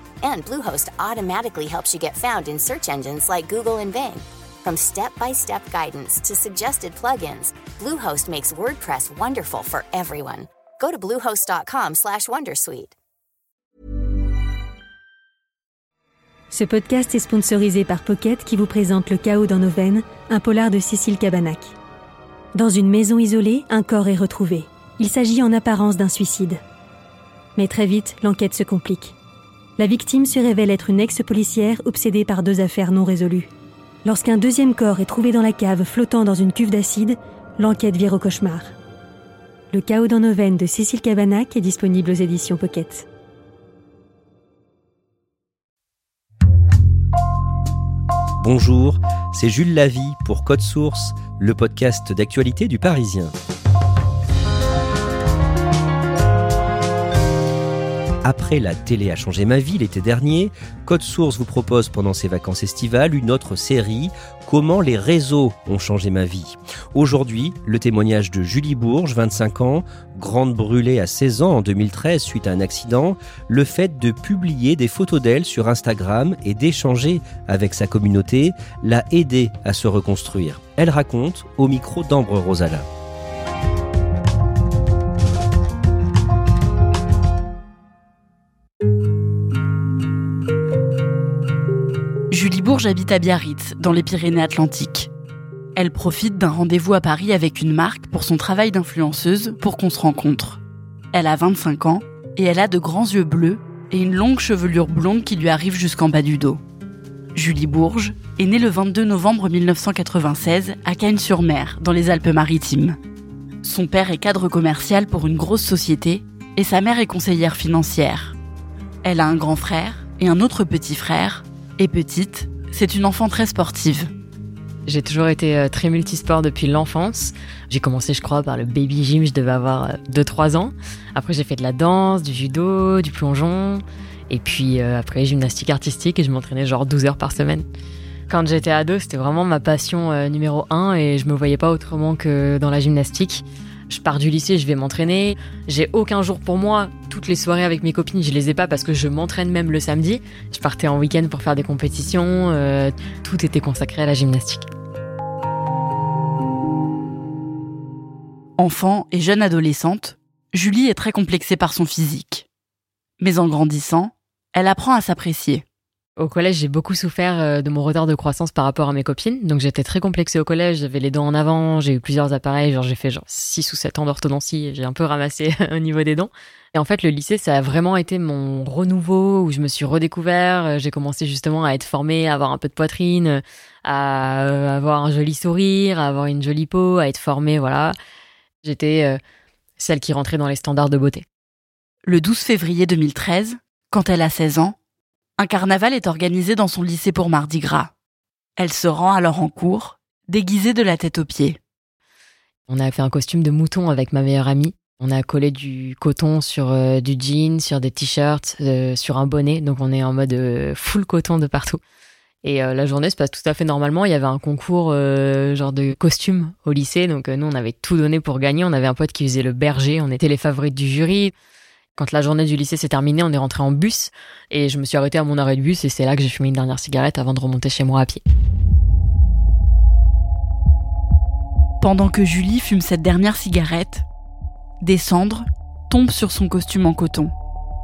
And Bluehost automatically helps you get found in search engines like Google and Bing. From step-by-step guidance to suggested plugins, Bluehost makes WordPress wonderful for everyone. Go to bluehost.com/wondersuite. Ce podcast est sponsorisé par Pocket qui vous présente Le chaos dans nos veines, un polar de Cécile Cabanac. Dans une maison isolée, un corps est retrouvé. Il s'agit en apparence d'un suicide. Mais très vite, l'enquête se complique. La victime se révèle être une ex-policière obsédée par deux affaires non résolues. Lorsqu'un deuxième corps est trouvé dans la cave flottant dans une cuve d'acide, l'enquête vire au cauchemar. Le chaos dans nos veines de Cécile Cabanac est disponible aux éditions Pocket. Bonjour, c'est Jules Lavie pour Code Source, le podcast d'actualité du Parisien. Après La télé a changé ma vie l'été dernier, Code Source vous propose pendant ses vacances estivales une autre série, Comment les réseaux ont changé ma vie. Aujourd'hui, le témoignage de Julie Bourges, 25 ans, grande brûlée à 16 ans en 2013 suite à un accident, le fait de publier des photos d'elle sur Instagram et d'échanger avec sa communauté l'a aidée à se reconstruire. Elle raconte au micro d'Ambre Rosala. Bourges habite à Biarritz, dans les Pyrénées-Atlantiques. Elle profite d'un rendez-vous à Paris avec une marque pour son travail d'influenceuse pour qu'on se rencontre. Elle a 25 ans et elle a de grands yeux bleus et une longue chevelure blonde qui lui arrive jusqu'en bas du dos. Julie Bourges est née le 22 novembre 1996 à Cagnes-sur-Mer, dans les Alpes-Maritimes. Son père est cadre commercial pour une grosse société et sa mère est conseillère financière. Elle a un grand frère et un autre petit frère, et petite, c'est une enfant très sportive. J'ai toujours été euh, très multisport depuis l'enfance. J'ai commencé, je crois, par le baby gym, je devais avoir 2-3 ans. Après, j'ai fait de la danse, du judo, du plongeon. Et puis euh, après, gymnastique artistique et je m'entraînais genre 12 heures par semaine. Quand j'étais ado, c'était vraiment ma passion euh, numéro 1 et je me voyais pas autrement que dans la gymnastique. Je pars du lycée, je vais m'entraîner. J'ai aucun jour pour moi. Toutes les soirées avec mes copines, je les ai pas parce que je m'entraîne même le samedi. Je partais en week-end pour faire des compétitions. euh, tout était consacré à la gymnastique. Enfant et jeune adolescente, Julie est très complexée par son physique. Mais en grandissant, elle apprend à s'apprécier. Au collège, j'ai beaucoup souffert euh, de mon retard de croissance par rapport à mes copines. Donc j'étais très complexée au collège, j'avais les dents en avant, j'ai eu plusieurs appareils, genre j'ai fait genre 6 ou 7 ans d'orthodontie, j'ai un peu ramassé au niveau des dents. Et en fait, le lycée, ça a vraiment été mon renouveau où je me suis redécouvert, Euh, j'ai commencé justement à être formée, à avoir un peu de poitrine, à euh, avoir un joli sourire, à avoir une jolie peau, à être formée, voilà. J'étais celle qui rentrait dans les standards de beauté. Le 12 février 2013, quand elle a 16 ans, un carnaval est organisé dans son lycée pour Mardi Gras. Elle se rend alors en cours, déguisée de la tête aux pieds. On a fait un costume de mouton avec ma meilleure amie. On a collé du coton sur euh, du jean, sur des t-shirts, euh, sur un bonnet. Donc on est en mode euh, full coton de partout. Et la journée se passe tout à fait normalement. Il y avait un concours genre de costumes au lycée. Donc nous, on avait tout donné pour gagner. On avait un pote qui faisait le berger. On était les favorites du jury. Quand la journée du lycée s'est terminée, on est rentré en bus. Et je me suis arrêtée à mon arrêt de bus. Et c'est là que j'ai fumé une dernière cigarette avant de remonter chez moi à pied. Pendant que Julie fume cette dernière cigarette, des cendres tombent sur son costume en coton.